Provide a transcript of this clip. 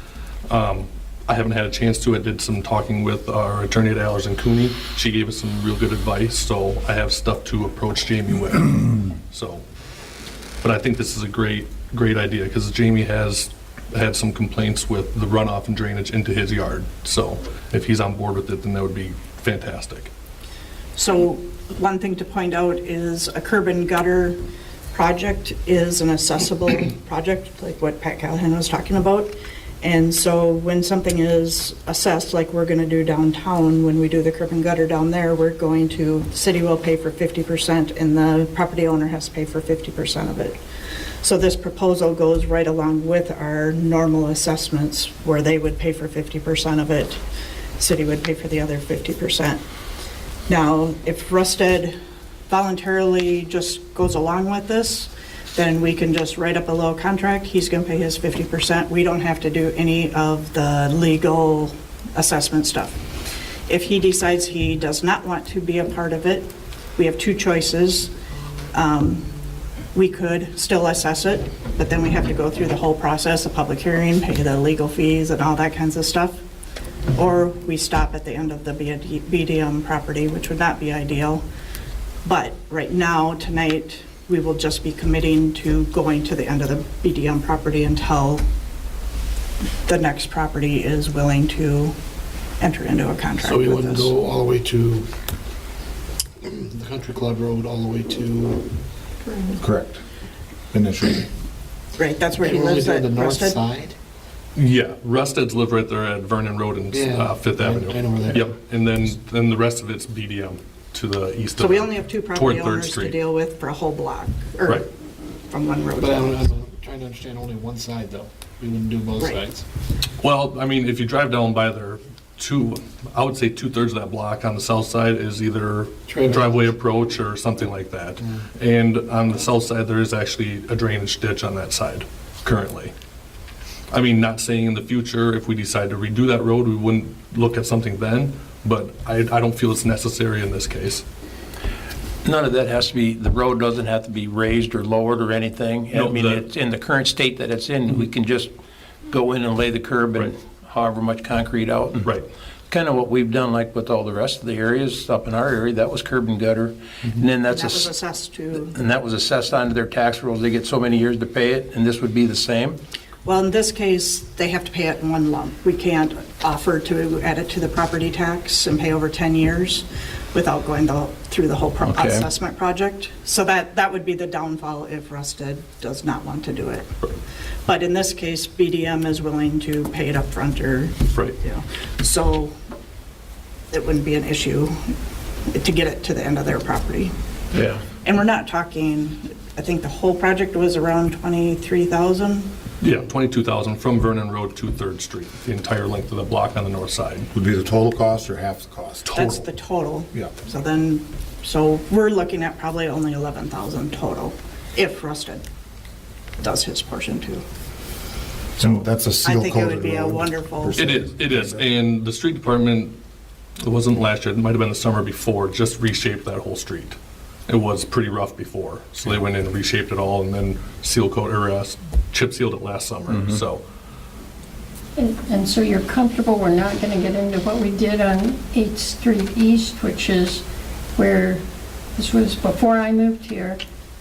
Um, I haven't had a chance to, I did some talking with our attorney at Allers and Cooney. She gave us some real good advice, so I have stuff to approach Jamie with, so. But I think this is a great, great idea, because Jamie has had some complaints with the runoff and drainage into his yard. So if he's on board with it, then that would be fantastic. So one thing to point out is a curb and gutter project is an accessible project, like what Pat Callahan was talking about. And so when something is assessed, like we're going to do downtown, when we do the curb and gutter down there, we're going to, the city will pay for 50% and the property owner has to pay for 50% of it. So this proposal goes right along with our normal assessments where they would pay for 50% of it, city would pay for the other 50%. Now, if Rusted voluntarily just goes along with this, then we can just write up a little contract, he's going to pay his 50%, we don't have to do any of the legal assessment stuff. If he decides he does not want to be a part of it, we have two choices. Um, We could still assess it, but then we have to go through the whole process, a public hearing, pay the legal fees and all that kinds of stuff. Or we stop at the end of the BD BDM property, which would not be ideal. But right now, tonight, we will just be committing to going to the end of the BDM property until the next property is willing to enter into a contract So we with wouldn't us. go all the way to the Country Club Road, all the way to, Correct. Initially. Right, that's where he we're only lives, doing at the north Rusted? side? Yeah, Rusted's live right there at Vernon Road and Yeah, uh, Fifth I- Avenue. I know where that- Yep, and then, then the rest of it's BDM to the east of. So we only have two property toward Third owners to Street. deal with for a whole block, Right. or from one road. But I'm I'm trying to understand only one side, though. We wouldn't do both Right. sides. Well, I mean, if you drive down by there, two, I would say two-thirds of that block on the south side is either Driveway. driveway approach or something like that. And on the south side, there is actually a drainage ditch on that side currently. I mean, not saying in the future, if we decide to redo that road, we wouldn't look at something then, but I, I don't feel it's necessary in this case. None of that has to be, the road doesn't have to be raised or lowered or anything. I No, mean, the- it's in the current state that it's in, Mm-hmm. we can just go in and lay the curb and Right. however much concrete out. and- Right. Kind of what we've done like with all the rest of the areas up in our area, that was curb and gutter. Mm-hmm. And then That that's, was ass- assessed to and that was assessed onto their tax rolls. They get so many years to pay it, and this would be the same. Well, in this case, they have to pay it in one lump. We can't offer to add it to the property tax and pay over 10 years without going the- through the whole pro- Okay. assessment project. So that, that would be the downfall if Rusted does not want to do it. But in this case, BDM is willing to pay it upfront or, Right. you know, so it wouldn't be an issue to get it to the end of their property. Yeah. And we're not talking, I think the whole project was around 23,000. Yeah, 22,000 from Vernon Road to Third Street, the entire length of the block on the north side. Would be the total cost or half the cost? That's the total. Yeah. So then, so we're looking at probably only 11,000 total, if Rusted does his portion too. So that's a I seal think it would coated be a road. wonderful. percent. It is, it is, and the street department, it wasn't last year, it might have been the summer before, just reshaped that whole street. It was pretty rough before, so they went in and reshaped it all, and then seal coat, or uh, chip sealed it last summer, so. And and so you're comfortable, we're not going to get into what we did on 8th Street East, which is where, this was before I moved here.